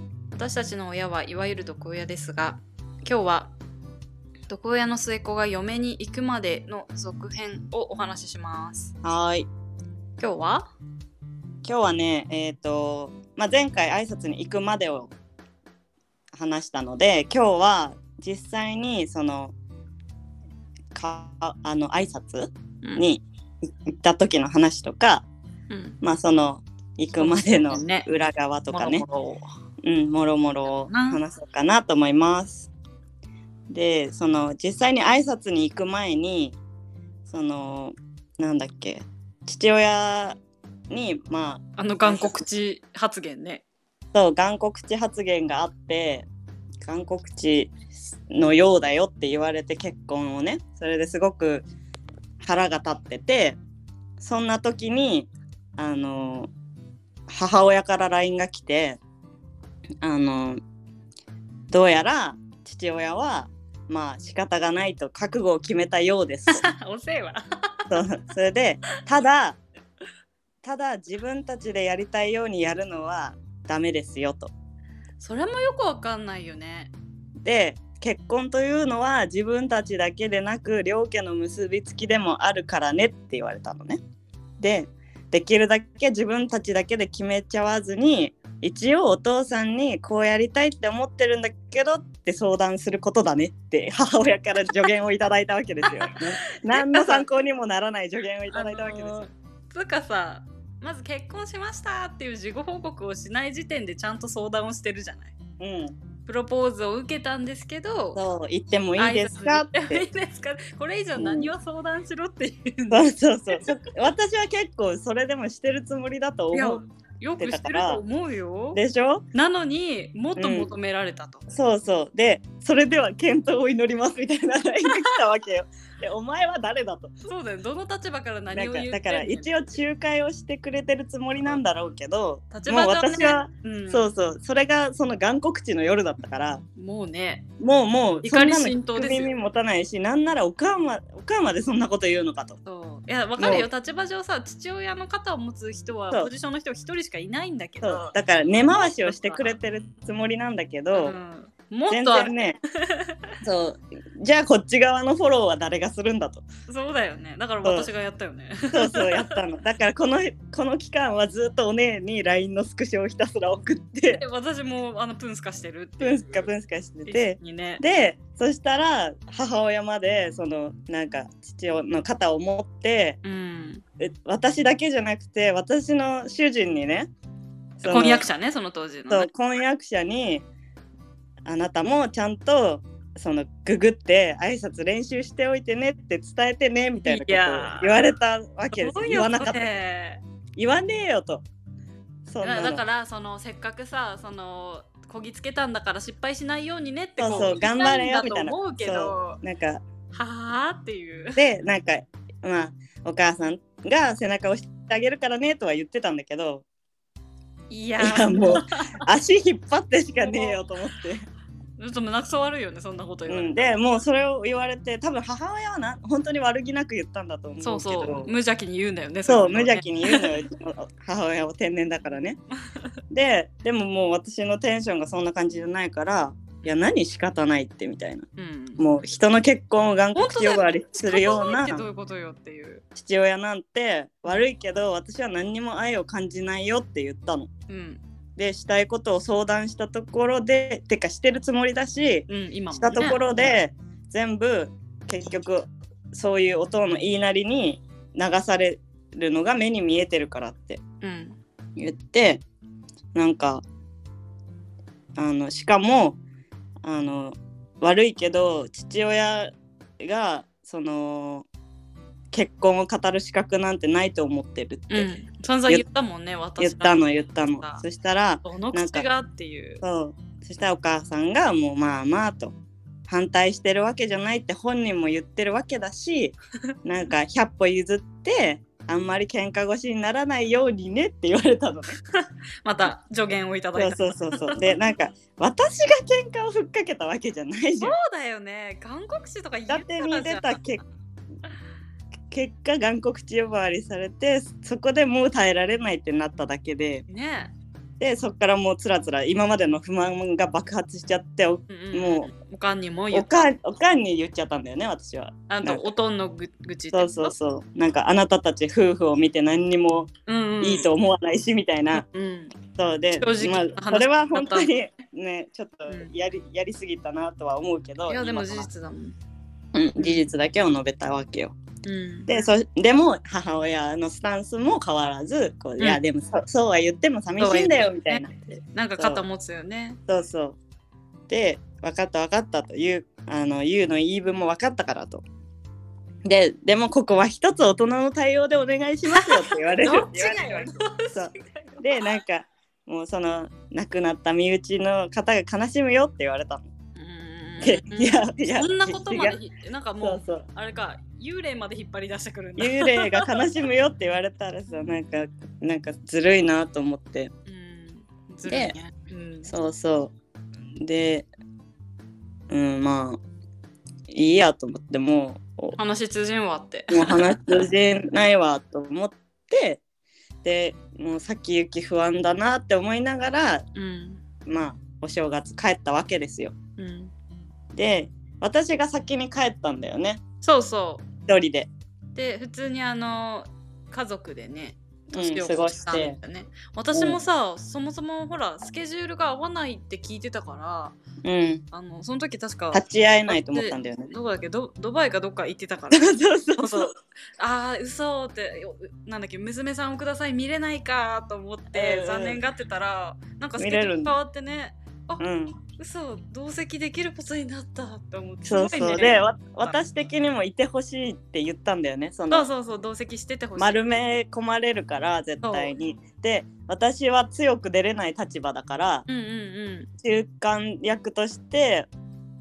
私たちの親はいわゆる毒親ですが今日は毒親の末っ子が嫁に行くまでの続編をお話ししますはーい。今日は今日はね、えっ、と、まあ、前回挨拶に行くまでを話したので、今日は実際にそのかあの挨拶うんに行った時の話とか、うんまあその行くまでのそうね裏側とかねも、ろもろうん、もろもろを話そうかなと思います。で、その実際に挨拶に行く前に、そのなんだっけ、父親にまああの韓国地発言ねそう頑固口発言があって頑固口のようだよって言われて結婚をねそれですごく腹が立っててそんな時にあの母親から LINE が来てあのどうやら父親はまあ仕方がないと覚悟を決めたようです と。おせえわそうそれでただただ自分たちでやりたいようにやるのはダメですよと。それもよくわかんないよねで結婚というのは自分たちだけでなく両家の結びつきでもあるからねって言われたのね。でできるだけ自分たちだけで決めちゃわずに一応お父さんにこうやりたいって思ってるんだけどって相談することだねって 母親から助言をいただいたわけ ですよ。ね何の参考にもならない助言をいただいたわけですよ。つうかさまず結婚しましたっていう事後報告をしない時点でちゃんと相談をしてるじゃないうん、プロポーズを受けたんですけどそう言ってもいいですかっ挨拶に行 っててもいいですかこれ以上何を相談しろっていうの、そうそうそう そ私は結構それでもしてるつもりだといや思うよくしてると思うよでしょなのにもっと求められたと、そうそうでそれでは検討を祈りますみたいな LINE が来たわ けよでお前は誰だとそうだよどの立場からな何んを言っかてんねだから一応仲介をしてくれてるつもりなんだろうけど立も場う上ね私は、うん、そうそうそれがその眼国地の夜だったからもうねもうもう怒りそんなの浸透ですよ聞く耳持たないしなんならお母まお母までそんなこと言うのかとそういやわかるよ立場上さ父親の肩を持つ人はそうポジションの人一人しかいないんだけそどうだから根回しをしてくれてるつもりなんだけうど、んもっ全とあ然ねそうじゃあこっち側のフォローは誰がするんだとそうだよねだからそう私がやったよねそうそうやったのだからこのこの期間はずっとお姉に LINE のスクショをひたすら送って で 私もあのプンスカしてるってプンスカプンスカしてでてにねでそしたら母親までそのなんか父親の肩を持ってうんえ私だけじゃなくて私の主人にねその婚約者ねその当時のそねう婚約者にあなたもちゃんとそのググって挨拶練習しておいてねって伝えてねみたいなこといをやー言われたわけですどうよいう言わなかったこれ言わねえよとそんなだのだからそのせっかくさそのこぎつけたんだから失敗しないようにねってこそうそう言頑い張いれんよだみたいなと思うけどはなんかあっていうでなんかまあお母さんが背中を押してあげるからねとは言ってたんだけどいやいやもう足引っ張ってしかねえよと思って。ちょっと胸くそ悪いよねそんなこと言わうれん、て、でもうそれを言われて多分母親はな本当に悪気なく言ったんだと思うけそどうそう無邪気に言うんだよねそうい無のね邪気に言うのよ母親は天然だからね。ででももう私のテンションがそんな感じじゃないから「いや何仕方ないって」みたいなうんもう人の結婚を頑固呼ばわりするよう仕方いなってどういうことよっていう父親なんて悪いけど私は何にも愛を感じないよって言ったの。うんでしたいことを相談したところでてかしてるつもりだしうん今もねしたところで全部結局そういうお父の言いなりに流されるのが目に見えてるからってうん言ってなんかあのしかもあの悪いけど父親がその結婚を語る資格なんてないと思ってるっうてん散々言ったもんね私言ったの言ったなのんかそしたらどの口がっていうそうそしたらお母さんがもうまあまあと反対してるわけじゃないって本人も言ってるわけ だしなんか100歩譲ってあんまり喧嘩腰にならないようにねって言われたのまた助言をいただいそたうそうそうそうでなんか私が喧嘩をふっかけた わけじゃないじゃんそうだよね。韓国史とか言だって見てた結結果眼黒地呼ばわりされてそこでもう耐えられないってなっただけでねでそこからもうつらつら今までの不満が爆発しちゃっておえ、うんうん、もうおかんにも言おったかんおかんに言っちゃったんだよね私は。あなんとかおとんのぐ愚痴ってそこうとそうそうなんかあなたたち夫婦を見て何にもうんうん、いいと思わないしみたいな、うんうんそうで、正直なまあ、話それは本だ当ったにねちょっとうんやり,、やりすぎたなとは思うけどいやでも事今は実だもん。うん事実だけを述べたわけよ。うん、でそでも母親のスタンスも変わらずこう、んいやでもそそうは言っても寂しいんだよみたいな。なんか肩持つよね。そうそうで分かった分かったというあの言うの言い分も分かったからと。ででもここは一つ大人の対応でお願いしますよって言われ る。どっち がよ。そうでなんかもうその亡くなった身内の方が悲しむよって言われたの。でうんいやいやそんなことま違でうひなんかそもううそうあれか幽霊まで引っ張り出してくるんだ。幽霊が悲しむよって言われたらさなんかなんかずるいなと思ってうん、ずるいね。うん、そうそうでうんまあいいやと思ってもう話通じんわって。もう話通じないわと思ってでもう先行き不安だなって思いながらうんまあお正月帰ったわけですよ。うん、で私が先に帰ったんだよねそうそう。一人で、で普通にあの家族でねうん、年を過ご越ししたんだよてね、私もさ、そもそもほらスケジュールが合わないって聞いてたからうんあのその時確か立ち会えないと思ったんだよね。どこだっけどドバイかどっか行ってたから そうそそううそそううあー嘘ってよなんだっけ娘さんをください見れないかと思って、うんうん残念がってたらなんかスケジ見ュれールる変んだわってねうん、嘘同席できることになったと思ってそうすごいそうねでわ私的にもいてほしいって言ったんだよねそそうのそうそう同席しててほしい丸め込まれるから絶対に。で私は強く出れない立場だからうんうんうん中間役として